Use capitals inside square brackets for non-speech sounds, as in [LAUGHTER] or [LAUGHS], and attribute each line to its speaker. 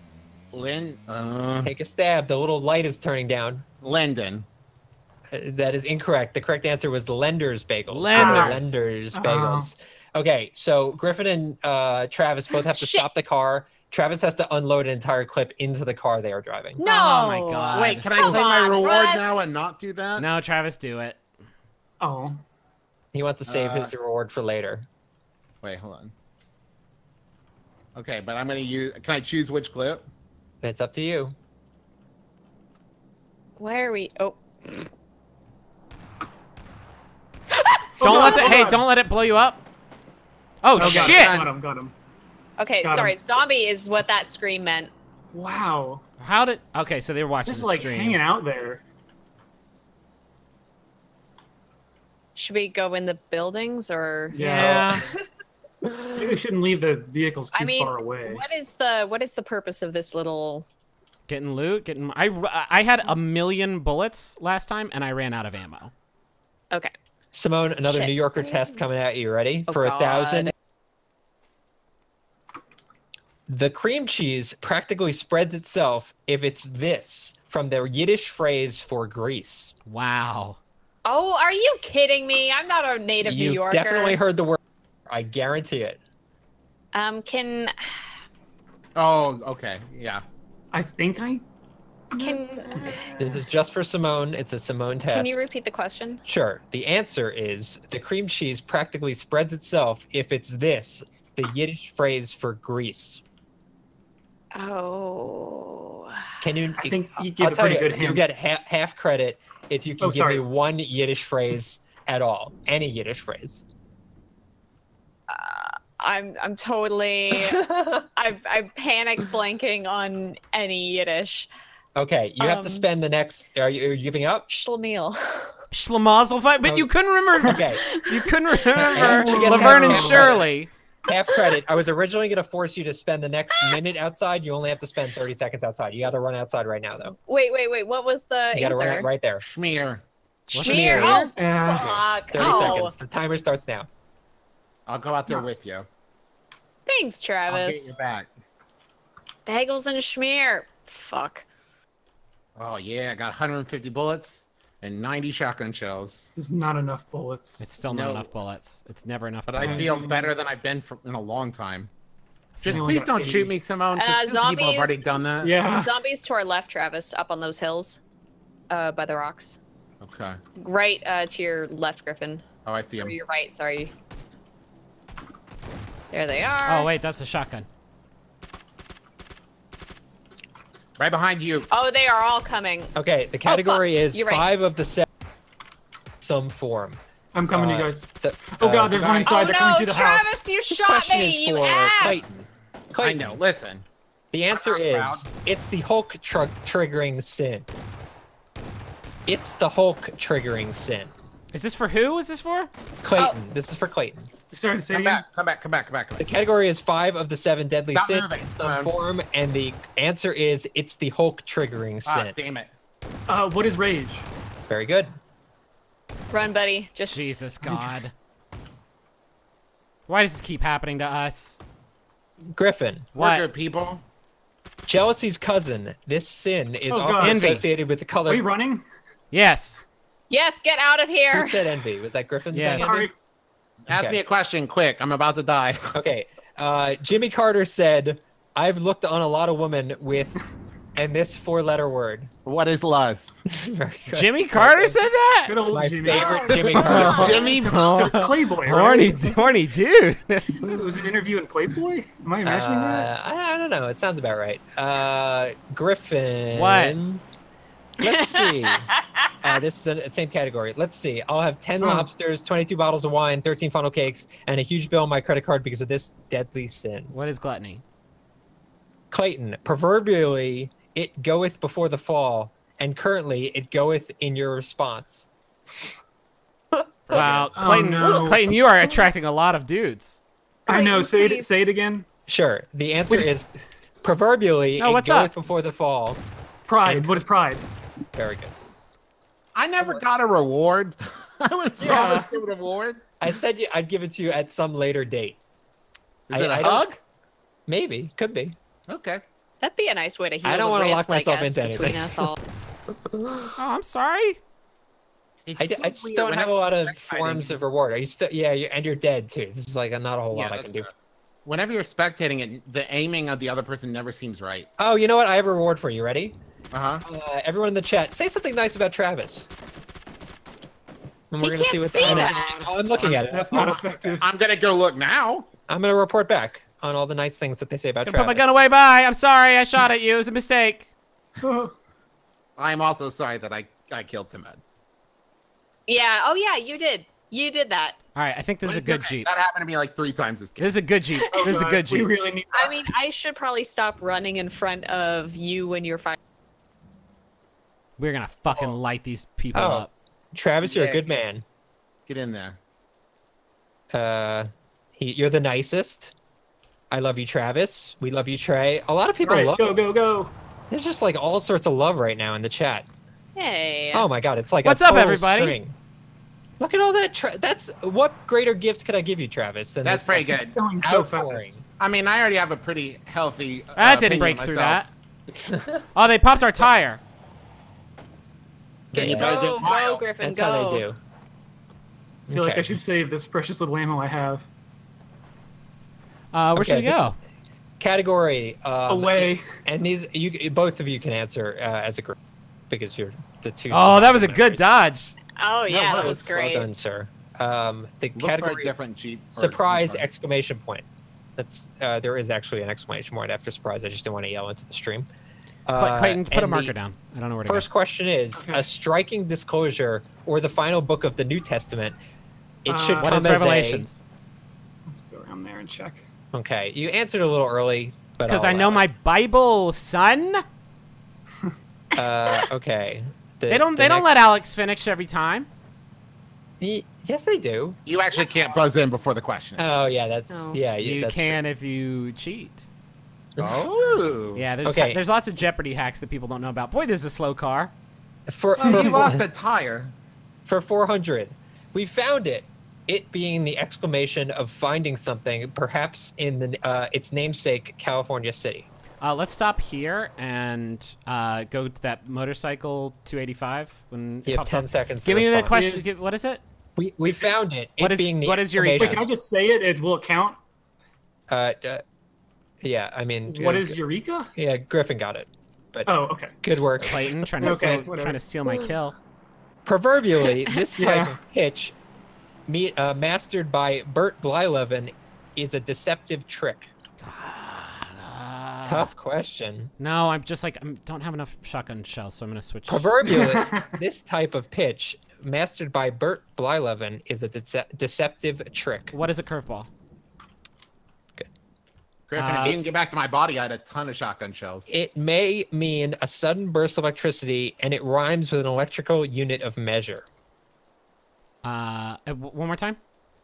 Speaker 1: Lynn, uh,
Speaker 2: Take a stab. The little light is turning down.
Speaker 1: Linden.
Speaker 2: Uh, That is incorrect. The correct answer was Lender's Bagels.
Speaker 3: Lenders.
Speaker 2: Lender's
Speaker 4: Oh.
Speaker 2: Bagels. Okay, so Griffin and uh, Travis both have to
Speaker 5: Shit.
Speaker 2: stop the car. Travis has to unload an entire clip into the car they are driving.
Speaker 5: No.
Speaker 3: Oh my God.
Speaker 1: Wait, can I
Speaker 5: Come
Speaker 1: claim my reward
Speaker 5: Russ.
Speaker 1: now and not do that?
Speaker 3: No, Travis, do it.
Speaker 4: Oh.
Speaker 2: He wants to save
Speaker 1: Uh,
Speaker 2: his reward for later.
Speaker 1: Wait, hold on. Okay, but I'm gonna use. Can I choose which clip?
Speaker 2: It's up to you.
Speaker 5: Where are we? Oh,
Speaker 3: Don't oh,
Speaker 4: God,
Speaker 3: let the
Speaker 4: oh
Speaker 3: hey,
Speaker 4: God.
Speaker 3: don't let it blow you up. Oh,
Speaker 4: Oh, got
Speaker 3: shit!
Speaker 4: Him, got him, got him.
Speaker 5: okay.
Speaker 4: Got
Speaker 5: sorry,
Speaker 4: him.
Speaker 5: zombie is what that scream meant.
Speaker 4: Wow.
Speaker 3: How did? Okay, so they were watching
Speaker 4: Just
Speaker 3: the
Speaker 4: like
Speaker 3: stream.
Speaker 4: hanging out there.
Speaker 5: Should we go in the buildings or?
Speaker 3: Yeah. [LAUGHS]
Speaker 4: Maybe we shouldn't leave the vehicles too
Speaker 5: I mean,
Speaker 4: far away.
Speaker 5: what is the what is the purpose of this little?
Speaker 3: Getting loot, getting. I I had a million bullets last time, and I ran out of ammo.
Speaker 5: Okay.
Speaker 2: Simone, another
Speaker 5: Shit.
Speaker 2: New Yorker test coming at you. Ready?
Speaker 5: Oh,
Speaker 2: For a thousand. The cream cheese practically spreads itself if it's this from the Yiddish phrase for grease.
Speaker 3: Wow.
Speaker 5: Oh, are you kidding me? I'm not a native
Speaker 2: You've
Speaker 5: New Yorker.
Speaker 2: definitely heard the word. I guarantee it.
Speaker 5: Um, can
Speaker 1: Oh, okay, yeah.
Speaker 4: I think I.
Speaker 5: can [LAUGHS]
Speaker 2: This is just for Simone. It's a Simone test.
Speaker 5: can you repeat the question?
Speaker 2: Sure. The answer is the cream cheese practically spreads itself if it's this, the Yiddish phrase for grease.
Speaker 5: Oh.
Speaker 2: Can you?
Speaker 4: I think you
Speaker 2: I'll
Speaker 4: a pretty
Speaker 2: you,
Speaker 4: good
Speaker 2: You get ha- half credit if you can
Speaker 4: Oh,
Speaker 2: give
Speaker 4: sorry.
Speaker 2: me one Yiddish phrase at all, any Yiddish phrase.
Speaker 5: I'm I'm totally [LAUGHS] I'm I'm panic blanking on any Yiddish.
Speaker 2: okay, you have to
Speaker 5: Um,
Speaker 2: spend the next. Are you, are you giving up?
Speaker 5: Schlemiel.
Speaker 3: Schlemazel fight, but you couldn't remember.
Speaker 2: Okay,
Speaker 3: You couldn't remember [LAUGHS]
Speaker 2: She
Speaker 3: Laverne and. Shirley.
Speaker 2: half credit. I was originally going to force you to spend the next minute outside. You only have to spend 30 seconds outside. You got to run outside right now, though.
Speaker 5: Wait, wait, wait. What was the
Speaker 2: You got to run it right there.
Speaker 1: Schmear.
Speaker 3: What's
Speaker 5: Schmear. Oh, fuck.
Speaker 2: 30
Speaker 5: Oh,
Speaker 2: seconds. The timer starts now.
Speaker 1: I'll go out there with you.
Speaker 5: thanks, Travis.
Speaker 1: I'll get your back.
Speaker 5: Bagels and schmear. Fuck.
Speaker 1: Oh yeah, I got 150 bullets and 90 shotgun shells.
Speaker 4: This is not enough bullets.
Speaker 3: It's still not
Speaker 1: No.
Speaker 3: enough bullets. It's never enough.
Speaker 1: But I feel better than I've been for, in a long time. Just
Speaker 4: only
Speaker 1: please don't
Speaker 4: 80.
Speaker 1: shoot me, Simone.
Speaker 5: Uh,
Speaker 1: two people have already done that.
Speaker 4: Yeah.
Speaker 5: Zombies to our left, Travis, up on those hills, uh, by the rocks.
Speaker 1: Okay.
Speaker 5: Right uh, to your left, Griffin.
Speaker 1: Oh, I see
Speaker 5: Or
Speaker 1: him.
Speaker 5: your right, sorry. There they are.
Speaker 3: Oh wait, that's a shotgun.
Speaker 1: Right behind you.
Speaker 5: Oh, they are all coming.
Speaker 2: Okay, the category is
Speaker 5: right.
Speaker 2: five of the seven. Some form.
Speaker 4: I'm coming,
Speaker 2: Uh,
Speaker 4: you guys.
Speaker 2: The,
Speaker 4: Oh
Speaker 2: uh,
Speaker 4: god, there's one
Speaker 1: guys-
Speaker 4: inside.
Speaker 5: oh
Speaker 4: They're coming
Speaker 5: no,
Speaker 4: through the house.
Speaker 5: Travis, you shot
Speaker 2: question
Speaker 5: me, you
Speaker 2: for
Speaker 5: ass!
Speaker 2: Clayton.
Speaker 1: I
Speaker 2: Clayton,
Speaker 1: know. Listen.
Speaker 2: The answer
Speaker 1: I'm
Speaker 2: is
Speaker 1: not
Speaker 2: it's the Hulk tr- triggering sin. It's the Hulk triggering sin.
Speaker 3: Is this for who? Is this for?
Speaker 2: Clayton, this is for Clayton.
Speaker 4: Sorry to say
Speaker 1: Come
Speaker 4: again.
Speaker 1: back. Come back. Come back. Come back. Come
Speaker 2: The category is five of the seven deadly
Speaker 1: Stop
Speaker 2: sins
Speaker 1: moving.
Speaker 2: some
Speaker 1: Um,
Speaker 2: form, and the answer is it's the Hulk triggering
Speaker 1: Ah,
Speaker 2: sin.
Speaker 1: damn it.
Speaker 4: Uh, what is rage?
Speaker 2: Very good.
Speaker 5: Run, buddy. Just
Speaker 3: Jesus God. Why does this keep happening to us?
Speaker 2: Griffin,
Speaker 1: We're
Speaker 3: What?
Speaker 1: good people.
Speaker 2: jealousy's cousin. This sin is
Speaker 4: Oh,
Speaker 2: often
Speaker 3: Envy.
Speaker 2: associated with the
Speaker 4: Are
Speaker 2: color.
Speaker 4: we running?
Speaker 3: Yes.
Speaker 5: yes, get out of here.
Speaker 2: Who said envy? Was that Griffin
Speaker 3: Yes.
Speaker 2: saying envy?
Speaker 4: Sorry.
Speaker 1: Ask
Speaker 2: Okay.
Speaker 1: me a question quick. I'm about to die. [LAUGHS]
Speaker 2: Okay. Uh, Jimmy Carter said, "I've looked on a lot of women with," and this four-letter word.
Speaker 1: What is lust? [LAUGHS]
Speaker 3: Jimmy Carter said that?
Speaker 4: Good old
Speaker 2: My
Speaker 4: Jimmy.
Speaker 2: favorite [LAUGHS] Jimmy Carter.
Speaker 1: Jimmy.
Speaker 4: So Playboy,
Speaker 3: Horny,
Speaker 4: right?
Speaker 3: horny dude.
Speaker 4: It was an interview in Playboy. Am I imagining that?
Speaker 2: Uh, I, I don't know. It sounds about right. Uh, Griffin.
Speaker 3: What?
Speaker 2: Let's see. [LAUGHS] uh, this is the same category. Let's see. I'll have 10
Speaker 4: Oh.
Speaker 2: lobsters, 22 bottles of wine, 13 funnel cakes, and a huge bill on my credit card because of this deadly sin.
Speaker 3: what is gluttony?
Speaker 2: Clayton, proverbially, it goeth before the fall, and currently it goeth in your response.
Speaker 3: Wow,
Speaker 4: Oh,
Speaker 3: Clayton,
Speaker 4: no.
Speaker 3: Clayton, you are attracting a lot of dudes.
Speaker 4: I know.
Speaker 5: Clayton,
Speaker 4: Say it. Say it again.
Speaker 2: Sure. The answer
Speaker 4: Wait
Speaker 2: is proverbially
Speaker 3: No,
Speaker 2: it
Speaker 3: what's
Speaker 2: goeth
Speaker 3: up?
Speaker 2: before the fall.
Speaker 4: Pride. What is pride?
Speaker 2: Very good.
Speaker 1: I never got a reward. [LAUGHS] I was
Speaker 4: Yeah.
Speaker 1: promised a reward.
Speaker 2: I said you- I'd give it to you at some later date.
Speaker 1: Is
Speaker 2: I-
Speaker 1: it a
Speaker 2: I
Speaker 1: hug?
Speaker 2: Maybe. Could be.
Speaker 1: Okay.
Speaker 5: That'd be a nice way to heal
Speaker 2: I don't
Speaker 5: the
Speaker 2: wanna lock myself
Speaker 5: I guess,
Speaker 2: into
Speaker 5: between
Speaker 2: anything.
Speaker 5: us all. [LAUGHS]
Speaker 3: Oh, I'm sorry.
Speaker 2: I just don't have a lot of forms of reward. Are you still? Yeah, you and you're dead too. This is like not a whole
Speaker 1: Yeah,
Speaker 2: lot I
Speaker 1: that's
Speaker 2: can do.
Speaker 1: fair. Whenever you're spectating it, the aiming of the other person never seems right.
Speaker 2: Oh, you know what? I have a reward for you. Ready?
Speaker 1: Uh huh.
Speaker 2: Uh, everyone in the chat, say something nice about Travis. And we're
Speaker 5: He
Speaker 2: gonna
Speaker 5: can't
Speaker 2: what.
Speaker 5: see
Speaker 2: I know.
Speaker 5: that.
Speaker 2: Oh, I'm looking at it.
Speaker 4: That's not effective.
Speaker 1: I'm gonna go look now.
Speaker 2: I'm gonna report back on all the nice things that they say about
Speaker 3: Can
Speaker 2: Travis.
Speaker 3: put my gun away. Bye. I'm sorry. I shot at you. It was a mistake. [LAUGHS]
Speaker 1: I'm also sorry that I I killed Simed.
Speaker 5: Yeah. Oh yeah, you did. You did that.
Speaker 3: All right. I think this is a good
Speaker 1: it's okay.
Speaker 3: Jeep.
Speaker 1: That happened to me like three times this game.
Speaker 3: This is a good Jeep.
Speaker 4: Oh,
Speaker 3: This is a
Speaker 4: God,
Speaker 3: good
Speaker 4: We really need.
Speaker 5: I mean, I should probably stop running in front of you when you're fighting.
Speaker 3: We're gonna fucking light these people
Speaker 2: Oh.
Speaker 3: up.
Speaker 2: Travis, you're
Speaker 1: Yeah.
Speaker 2: a good man.
Speaker 1: Get in there.
Speaker 2: Uh, he, you're the nicest. I love you, Travis. We love you, Trey. A lot of people
Speaker 4: Right,
Speaker 2: love.
Speaker 4: go go go.
Speaker 2: There's just like all sorts of love right now in the chat.
Speaker 5: Hey.
Speaker 2: Oh my god, it's like
Speaker 3: What's
Speaker 2: a
Speaker 3: up, everybody?
Speaker 2: String. Look at all that. Tra- that's what greater gift could I give you, Travis? Than
Speaker 1: That's
Speaker 2: this,
Speaker 1: pretty
Speaker 2: like,
Speaker 1: good.
Speaker 4: Going so
Speaker 2: outpouring?
Speaker 1: I mean, I already have a pretty healthy. Uh,
Speaker 3: That didn't break through
Speaker 1: myself.
Speaker 3: that. [LAUGHS] Oh, they popped our tire.
Speaker 1: Then you
Speaker 2: Yeah.
Speaker 5: Go, go, Griffin,
Speaker 2: That's
Speaker 5: go.
Speaker 2: how they do.
Speaker 4: I feel like I should save this precious little ammo I have.
Speaker 3: Uh, where should we go?
Speaker 2: Category. Um,
Speaker 4: Away.
Speaker 2: And these, you both of you can answer uh, as a group because you're the two.
Speaker 3: Oh, that was a good dodge.
Speaker 5: Oh yeah, that
Speaker 4: was
Speaker 5: was great.
Speaker 2: Well done, sir. Um, the
Speaker 1: Look for
Speaker 2: category
Speaker 1: a different Jeep. or-
Speaker 2: surprise exclamation point. That's uh, there is actually an exclamation point after surprise. I just didn't want to yell into the stream.
Speaker 3: Cl-
Speaker 2: Uh,
Speaker 3: Clayton, put a marker down. I don't know where to
Speaker 2: First question is
Speaker 4: Okay.
Speaker 2: a striking disclosure or the final book of the New Testament. It should
Speaker 4: Uh,
Speaker 3: go. What
Speaker 2: come
Speaker 3: is
Speaker 2: as
Speaker 3: Revelations?
Speaker 4: Let's go around there and check.
Speaker 2: Okay, you answered a little early, but
Speaker 3: Because
Speaker 2: I'll
Speaker 3: know
Speaker 2: allow
Speaker 3: my Bible, son. [LAUGHS]
Speaker 2: Uh, okay. The-
Speaker 3: They don't.
Speaker 2: the
Speaker 3: They don't let Alex finish every time.
Speaker 2: Y- Yes, they do.
Speaker 1: You actually can't buzz in before the question.
Speaker 2: Oh yeah, that's
Speaker 5: Oh.
Speaker 2: yeah.
Speaker 3: You
Speaker 2: that's true.
Speaker 3: can if you cheat.
Speaker 1: Oh.
Speaker 3: Yeah, there's
Speaker 2: Okay.
Speaker 3: there's lots of Jeopardy hacks that people don't know about. Boy, this is a slow car.
Speaker 2: For
Speaker 1: Oh,
Speaker 2: for,
Speaker 1: you lost a tire.
Speaker 2: for 400, we found it. It being the exclamation of finding something, perhaps in the uh, its namesake, California City.
Speaker 3: Uh, let's stop here and uh, go to that motorcycle 285. When it
Speaker 2: You have 10
Speaker 3: up.
Speaker 2: seconds. to
Speaker 3: Give me the question.
Speaker 4: Is-
Speaker 3: what is it?
Speaker 2: We, we found it.
Speaker 3: What
Speaker 2: it
Speaker 3: is-
Speaker 2: being the
Speaker 3: what is your
Speaker 4: Wait, can I just say it? It will it count.
Speaker 2: Uh, uh, yeah, I mean,
Speaker 4: What is Eureka?
Speaker 2: Yeah, Griffin got it. But
Speaker 4: Oh, okay.
Speaker 2: good work.
Speaker 3: Clayton [LAUGHS] trying to
Speaker 4: Okay,
Speaker 3: steal,
Speaker 4: whatever.
Speaker 3: trying to steal my kill.
Speaker 2: Proverbially, [LAUGHS] this type
Speaker 4: Yeah.
Speaker 2: of pitch, me, uh, mastered by Bert Blyleven, is a deceptive trick. Tough question.
Speaker 3: No, I'm just like I don't have enough shotgun shells, so I'm gonna switch.
Speaker 2: Proverbially, [LAUGHS] this type of pitch, mastered by Bert Blyleven, is a dece- deceptive trick.
Speaker 3: What is a curveball?
Speaker 1: Griffin,
Speaker 3: Uh,
Speaker 1: if you can get back to my body, I had a ton of shotgun shells.
Speaker 2: It may mean a sudden burst of electricity, and it rhymes with an electrical unit of measure.
Speaker 3: Uh, uh, one more time.